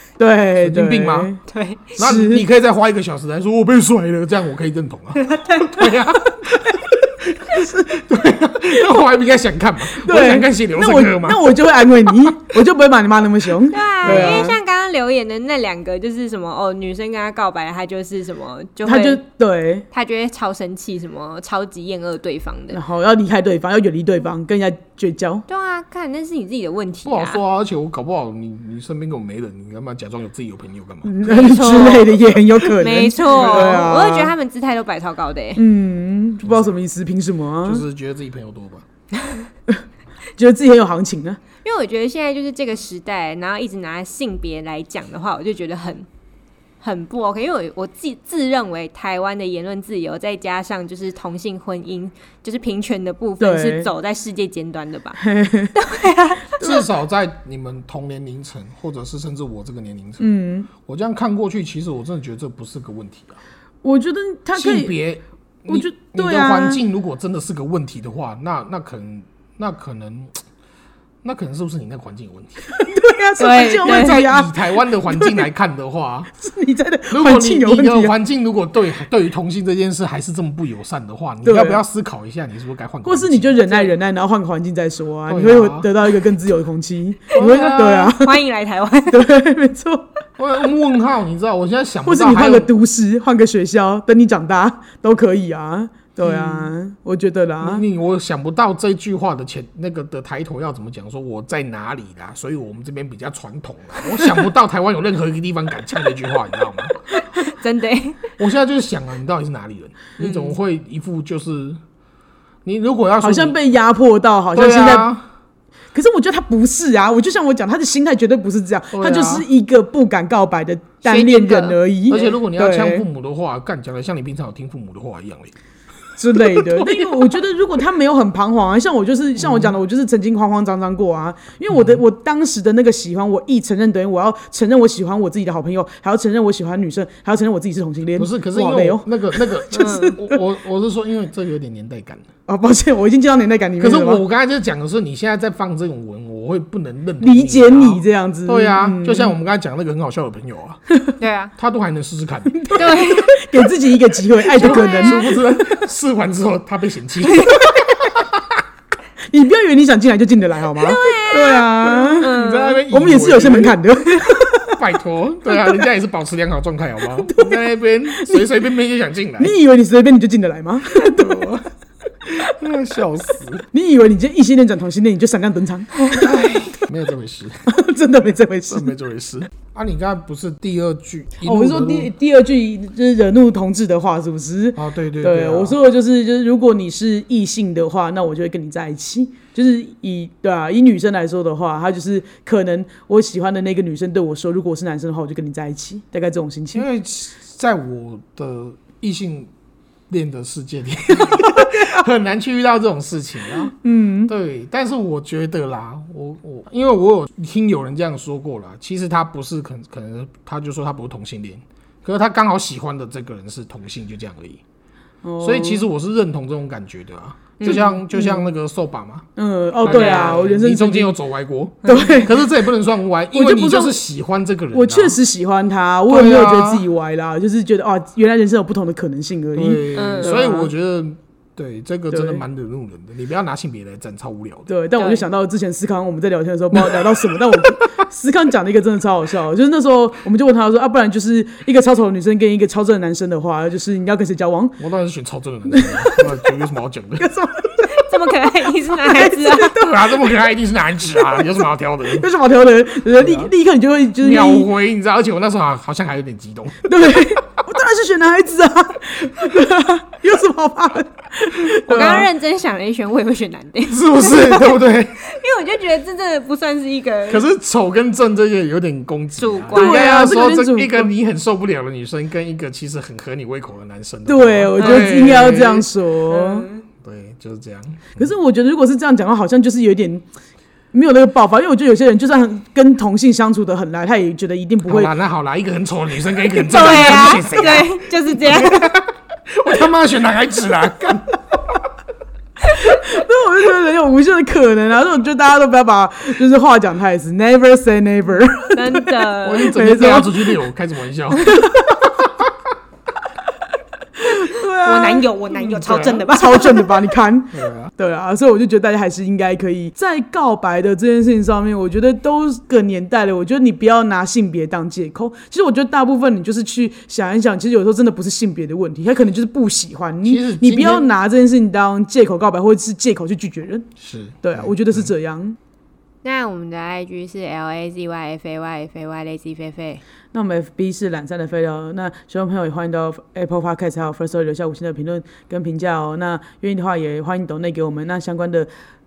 对，神经病吗 对？对，那是你可以再花一个小时来说我被甩了，这样我可以认同啊。对呀，对啊，那我还不应该想看嘛？对我想看血流那成我河嘛。那我就会安慰你， 我就不会把你骂那么凶。对啊，对啊因为像刚刚留言的那两个，就是什么哦，女生跟他告白，他就是什么，就他就会对，他就会超生气，什么超级厌恶对方的然。后要离开对方，要远离对方，跟人家绝交。对啊，看那是你自己的问题不好啊。说啊，而且我搞不好你你身边根本没人，你干嘛假装有自己有朋友干嘛？嗯之类的也很有可能，没错，对啊，我也觉得他们姿态都摆超高的欸、嗯，不知道什么意思，凭什么啊？就是觉得自己朋友多吧。觉得自己很有行情啊，因为我觉得现在就是这个时代，然后一直拿性别来讲的话，我就觉得很很不 OK。因为我我自己自认为台湾的言论自由，再加上就是同性婚姻，就是平权的部分对是走在世界尖端的吧？ 至少在你们同年龄层，或者是甚至我这个年龄层，嗯，我这样看过去，其实我真的觉得这不是个问题啊。我觉得他可性以，别，我你觉得你对的啊环境如果真的是个问题的话，那那可能那可能那可能是不是你那个环境有 问题？对啊，什么对叫因为问在题啊以？台湾的环境来看 的话，是你在的如果环你境有你问的题、啊，环境如果对对于同性这件事还是这么不友善的话，你对啊要不要思考一下，你是不是该换个或环境？是你就忍耐忍耐，然后换个环境再说啊，对啊你会得到一个更自由的空气。你会对啊对啊，欢迎来台湾，对，没错。我问号，你知道我现在想或不是到你还换有个都市，换个学校，等你长大都可以啊。对啊，我觉得啦，嗯你你我想不到这句话的前那个的抬头要怎么讲，说我在哪里啦，所以我们这边比较传统啦。我想不到台湾有任何一个地方敢呛这句话，你知道吗？真的、欸。我现在就是想啊，你到底是哪里人？你怎么会一副就是你如果要嗯说好像你被压迫到，好像对现在。啊，可是我觉得他不是啊，我就像我讲，他的心态绝对不是这样，对啊他就是一个不敢告白的单恋人而已。而且如果你要对哎呛父母的话，干讲的像你平常有听父母的话一样嘞。之类 的。但因为我觉得，如果他没有很彷徨啊，像我嗯就是像我讲的，我就是曾经慌慌张张过啊。因为我的我当时的那个喜欢，我一承认等于我要承认我喜欢我自己的好朋友，还要承认我喜欢女生，还要承认我自己是同性恋。不是，可是因哇为累哦我那个那 个，就是我我我是说，因为这有点年代感。啊，抱歉，我已经进到年代感里面可了是吗。我我刚才就讲的是，你现在在放这种文，我会不能认啊理解你这这。样子，对呀、嗯就像我们刚才讲那个很好笑的朋友 啊，对啊，他都还能试试看，啊对，给自己一个机会，爱的可能。殊不知试完之后他被嫌弃。你不要以为你想进来就进得来，好吗？对啊，你在那哎边以为，我们也是有些门槛的。拜托，对啊，人家也是保持良好状态，好吗？你在那边随随便便就想进来， 啊你以为你随便你就进得来吗？ 哎啊笑死，你以为你今天异性恋转同性恋你就闪亮登场？ 没有这回事， 真的没这回事。没这回事。啊，你刚才不是第二句？一哦，路我是说的路第第二句就是惹怒同志的话，是不是？哦，对对对，啊我说的就是就是，如果你是异性的话，那我就会跟你在一起。就是以对啊，以女生来说的话，她就是可能我喜欢的那个女生对我说，如果我是男生的话，我就跟你在一起，大概这种心情因。为在我的异性恋的世界里，很难去遇到这种事情啊。嗯，对。但是我觉得啦，我我因为我有听有人这样说过啦，其实他不是可可能他就说他不是同性恋，可是他刚好喜欢的这个人是同性，就这样而已。哦所以其实我是认同这种感觉的啊，就像就像那个扫把嘛，嗯，哦，对啊，我人生你曾中间经有走歪过，对，可是这也不能算歪，因我为就你不就是是喜欢这个人啊，我确实喜欢他，我也没有对啊觉得自己歪啦，就是觉得哦，原来人生有不同的可能性而已。对，嗯所对以啊我觉得对这个真的对蛮惹怒人的。你不要拿性别来战，超无聊的。对，但我就对想到之前思康我们在聊天的时候， 不知道聊到什么，但我思康讲了一个真的超好笑的，就是那时候我们就问他说啊，不然就是一个超丑的女生跟一个超正的男生的话，就是你要跟谁交往？ 我当然是选超正的男生啊，那觉得有什么好讲的？这么可爱，你是男孩 子啊？对啊，这么可爱一定是男子啊，有什么好 挑的？有什么好挑的？人啊立立刻你就会就是秒愿意回，你知道？而且我那时候好好像还有点激动， 对， 我当然是选男孩子啊， 对啊有什么好怕的？我刚刚认真想了一圈，我也会选男的，因是不是？对不对？为我就觉得这真的不算是一个可是丑跟正这些有点攻击啊。主观应该对啊要这个有说点主这一个观你很受不了的女生，跟一个其实很合你胃口的男生的话。对，我觉得应该要这样说。嗯哦对，就是这样。可是我觉得，如果是这样讲的话，好像就是有点没有那个爆发，因为我觉得有些人就算很跟同性相处的很来，他也觉得一定不好会。啦，那好啦，一个很丑的女生跟一个很正的对女生，啊你选，谁啊？对，就是这 样。我他妈选男孩子啊！干那我就觉得人有无限的可能啊！所以我觉得大家都不要把就是话讲太死，never say never。 真的，我一整天都要出去遛，开什么玩笑？对我啊，男友，我男友嗯超正啊的吧？超正的吧？你看。对啊，对啊，所以我就觉得大家还是应该可以在告白的这件事情上面，我觉得都是个年代了，我觉得你不要拿性别当借口。其实我觉得大部分你就是去想一想，其实有时候真的不是性别的问题，他可能就是不喜欢其实你，今你天不要拿这件事情当借口告白，或者是借口去拒绝人。是，对啊，我觉得是这样。那我们的 IG 是 L A Z Y F A Y F A Y Lazy 菲菲，那我们 FB 是懒散的废料哦，那喜欢的朋友也欢迎到 Apple Podcast 还有 First Story 留下五星的评论跟评价哦。那愿意的话也欢迎抖内给我们，那相关的